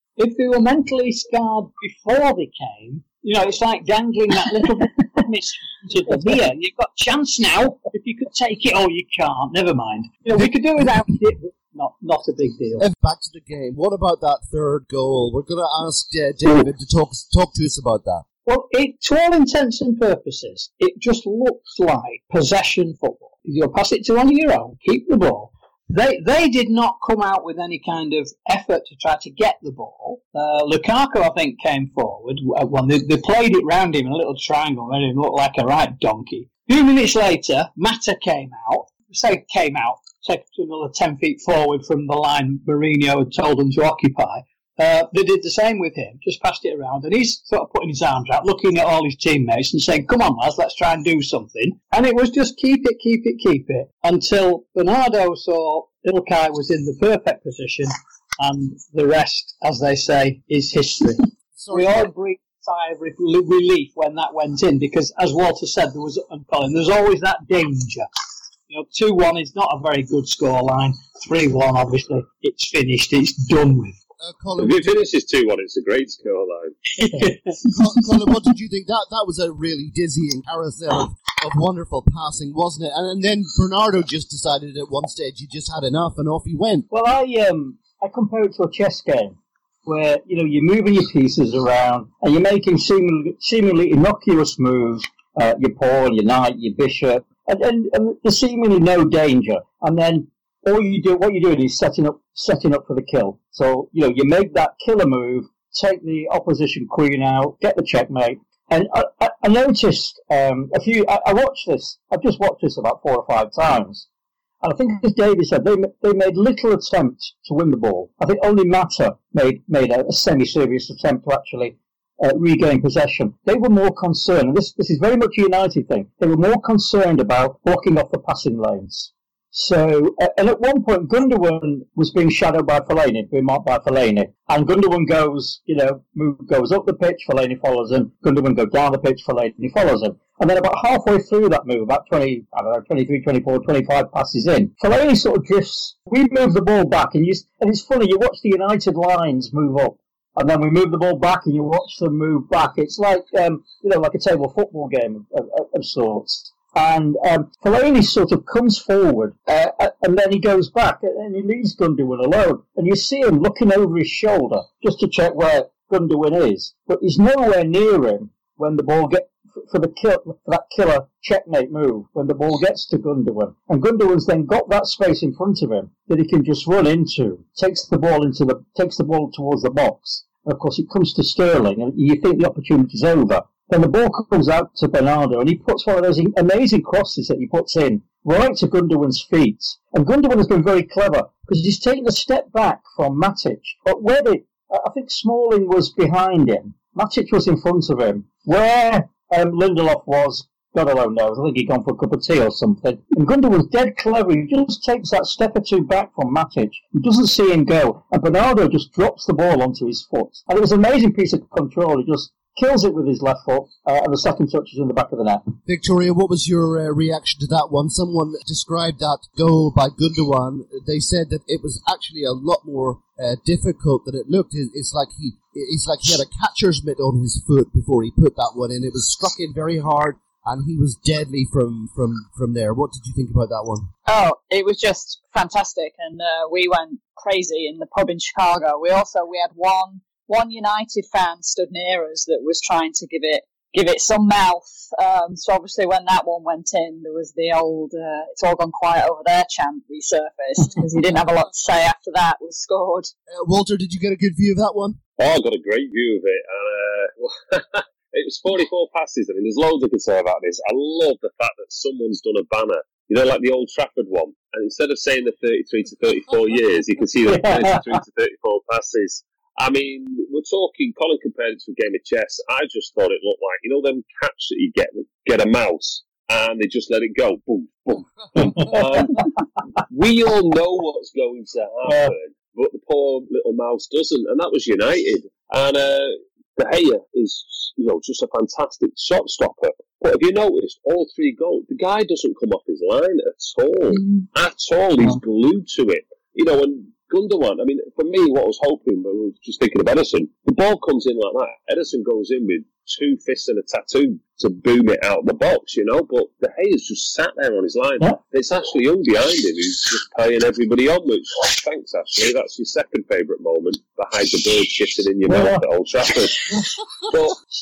If they were mentally scarred before they came, you know, it's like dangling that little bit to the beer. You've got chance now. If you could take it, oh, you can't. Never mind. You know, we could do without it. Not, not a big deal. And back to the game. What about that third goal? We're going to ask uh, David to talk talk to us about that. Well, it, to all intents and purposes, it just looks like possession football. You'll pass it to one of your own, keep the ball. They they did not come out with any kind of effort to try to get the ball. Uh, Lukaku, I think, came forward. When they, they played it round him in a little triangle, made him look like a right donkey. A few minutes later, Mata came out. Say came out, take to another 10 feet forward from the line Mourinho had told them to occupy. Uh, they did the same with him, just passed it around, and he's sort of putting his arms out, looking at all his teammates and saying, Come on, lads, let's try and do something. And it was just keep it, keep it, keep it, until Bernardo saw Ilkay was in the perfect position, and the rest, as they say, is history. Sorry, we all breathed sigh of relief when that went in, because as Walter said, there was, and Colin, there's always that danger. You know, 2 1 is not a very good scoreline. 3 1, obviously, it's finished, it's done with. Uh, Colin, If it finishes 2 1, it's a great scoreline. Col- Colin, what did you think? That that was a really dizzying carousel of, of wonderful passing, wasn't it? And, and then Bernardo just decided at one stage he just had enough, and off he went. Well, I um I compare it to a chess game where you know you're moving your pieces around and you're making seemingly, seemingly innocuous moves. Uh, your pawn, your knight, your bishop, and, and, and there's seemingly no danger. And then all you do, what you're doing is setting up setting up for the kill. So you know you make that killer move, take the opposition queen out, get the checkmate. And I, I, noticed um, a few. I, I watched this. I've just watched this about four or five times. And I think, as David said, they, they made little attempt to win the ball. I think only Mata made, made a, a semi-serious attempt to actually uh, regain possession. They were more concerned, and this, this is very much a United thing, they were more concerned about blocking off the passing lanes. So, and at one point, Gundogan was being shadowed by Fellaini, being marked by Fellaini. And Gundogan goes, you know, move, goes up the pitch, Fellaini follows him. Gundogan goes down the pitch, Fellaini follows him. And then about halfway through that move, about 20, I don't know, 23, 24, 25 passes in, Fellaini sort of drifts. We move the ball back, and you, and it's funny, you watch the United lines move up. And then we move the ball back, and you watch them move back. It's like, um, you know, like a table football game of, of, of sorts and um, Fellaini sort of comes forward, uh, uh, and then he goes back, and he leaves Gundogan alone. And you see him looking over his shoulder just to check where Gundogan is, but he's nowhere near him when the ball get for the kill for that killer checkmate move when the ball gets to Gundogan, and Gundogan's then got that space in front of him that he can just run into, takes the ball into the takes the ball towards the box. And of course, it comes to Sterling, and you think the opportunity's over. Then the ball comes out to Bernardo, and he puts one of those amazing crosses that he puts in right to Gundogan's feet. And Gundogan has been very clever because he's taken a step back from Matic. But where they, I think Smalling was behind him, Matic was in front of him. Where um, Lindelof was, God alone knows. I think he'd gone for a cup of tea or something. And Gundogan's dead clever. He just takes that step or two back from Matic. He doesn't see him go. And Bernardo just drops the ball onto his foot. And it was an amazing piece of control. He just kills it with his left foot, uh, and the second touch is in the back of the net. Victoria, what was your uh, reaction to that one? Someone described that goal by Gundogan. They said that it was actually a lot more uh, difficult than it looked. It's like he, it's like he had a catcher's mitt on his foot before he put that one in. It was struck in very hard, and he was deadly from from from there. What did you think about that one? Oh, it was just fantastic, and uh, we went crazy in the pub in Chicago. We also we had one one United fan stood near us that was trying to give it give it some mouth. Um, so obviously, when that one went in, there was the old uh, "It's all gone quiet over there" chant resurfaced because he didn't have a lot to say after that was scored. Uh, Walter, did you get a good view of that one? Oh, I got a great view of it. And, uh, it was 44 passes. I mean, there's loads I could say about this. I love the fact that someone's done a banner, you know, like the Old Trafford one. And instead of saying the 33 to 34 years, you can see the 33 to 34 passes. I mean, we're talking, Colin compared it to a game of chess. I just thought it looked like, you know, them cats that you get, get a mouse and they just let it go. Boom, boom, boom. Um, we all know what's going to happen, but the poor little mouse doesn't. And that was United. And, uh, De Gea is, you know, just a fantastic shot stopper. But have you noticed all three goals? The guy doesn't come off his line at all. At all. He's glued to it. You know, and Gundogan, I mean, for me, what I was hoping, when I was just thinking of Ederson, the ball comes in like that. Ederson goes in with two fists and a tattoo to boom it out of the box, you know, but De Gea's just sat there on his line. Yeah. It's Ashley Young behind him who's just paying everybody on, which, oh, thanks, Ashley, that's your second favourite moment, behind the bird shitting in your mouth at Old Trafford. but,